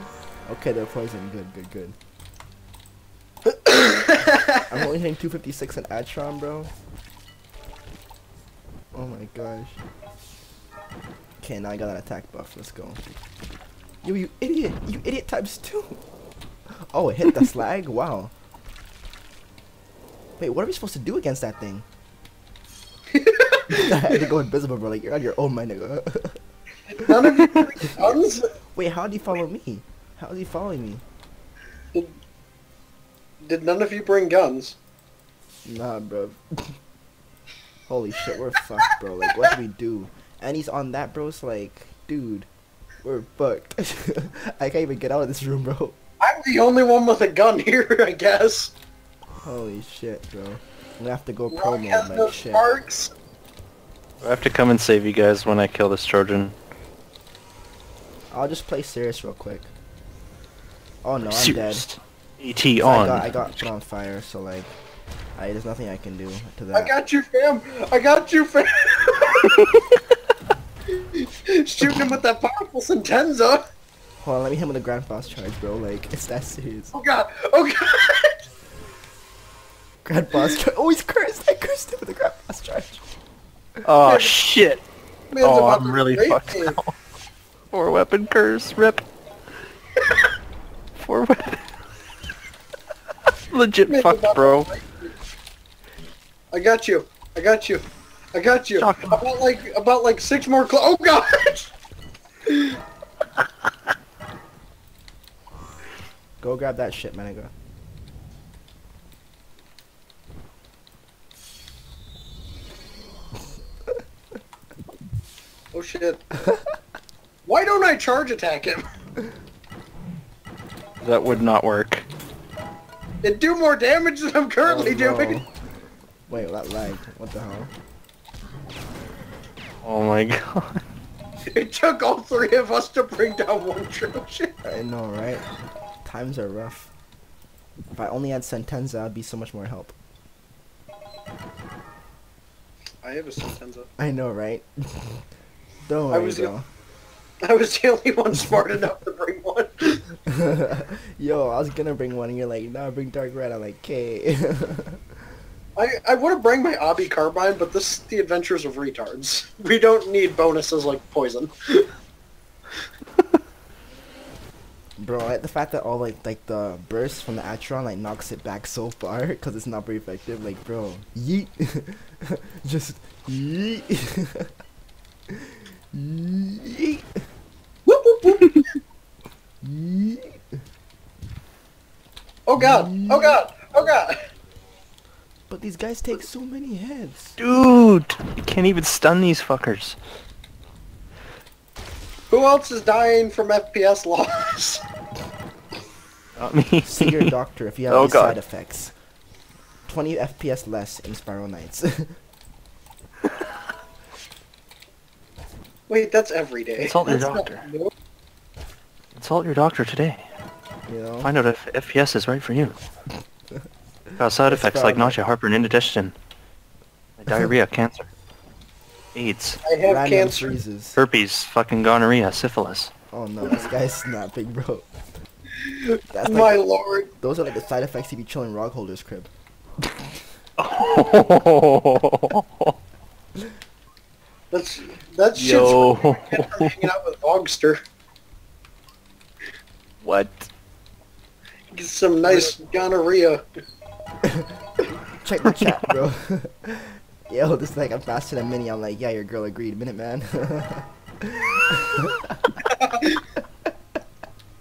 okay, they're poison. Good, good, good. I'm only hitting 256 in Acheron, bro. Oh my gosh. Okay, now I got an attack buff. Let's go. Yo, you idiot! You idiot times two! Oh, it hit the slag? Wow. Wait, what are we supposed to do against that thing? I had to go invisible, bro. Like, you're on your own, my nigga. None of you guns? Wait, how did he follow me? How is he following me? Did, did none of you bring guns? Nah, bro. Holy shit, we're fucked, bro. Like, what do we do? And he's on that, bro. So like, dude, we're fucked. I can't even get out of this room, bro. I'm the only one with a gun here, I guess. Holy shit, bro. I'm gonna have to go Rock pro has mode, no like shit. sparks. I have to come and save you guys when I kill this Trojan. I'll just play serious real quick. Oh no, I'm dead. Serious. ET 'Cause on. I got I got put on fire, so like, I, there's nothing I can do to that. I got you, fam. I got you, fam. Shooting him with that powerful Sentenza. Hold on, let me hit him with a Gran Faust charge, bro. Like, it's that serious. Oh god. Oh god. Gran Faust charge. Oh, he's cursed. I cursed him with a Gran Faust charge. oh shit. Man's Oh, I'm really fucked me. now. Four weapon curse, rip. Four weapon. Legit Man's fucked, bro. I got you. I got you. I got you. Shock. About like about like six more. Cl- oh god. Go grab that shit, man. Go. Oh shit. Why don't I charge attack him? That would not work. It do more damage than I'm currently Oh, no. doing. Wait, that lagged. What the hell? Oh my god. It took all three of us to bring down one Trojan. I know, right? Times are rough. If I only had Sentenza, I'd be so much more help. I have a Sentenza. I know, right? Don't I was bro. I was the only one smart enough to bring one. Yo, I was gonna bring one, and you're like, nah, bring Dark Red. I'm like, okay. I, I would have bring my Obby Carbine, but this is the adventures of retards. We don't need bonuses like poison. Bro, like the fact that all like like the burst from the Acheron like knocks it back so far because it's not very effective. Like, bro, yeet, just yeet, yeet, Whoop, whoop, whoop. yeet. Oh god! Oh god! Oh god! But these guys take so many hits. Dude! You can't even stun these fuckers. Who else is dying from FPS loss? Not me. See your doctor if you have Oh, any God. side effects. 20 FPS less in Spiral Knights. Wait, that's every day. Consult your That's not doctor. new. Consult your doctor today. you know? Find out if FPS is right for you. Got side It's effects like probably- nausea, heartburn, indigestion, diarrhea, cancer, AIDS, I have Random cancer. freezes. herpes, fucking gonorrhea, syphilis. Oh no, this guy's snapping, bro. That's My lord. those are like the side effects if you chill in Rogholder's crib. That's that's shit's Yo. hanging out with Vogster. what? Get some nice gonorrhea. Check the chat, bro. Yo, this is like I'm faster than Minnie. I'm like, yeah, your girl agreed. Minute man.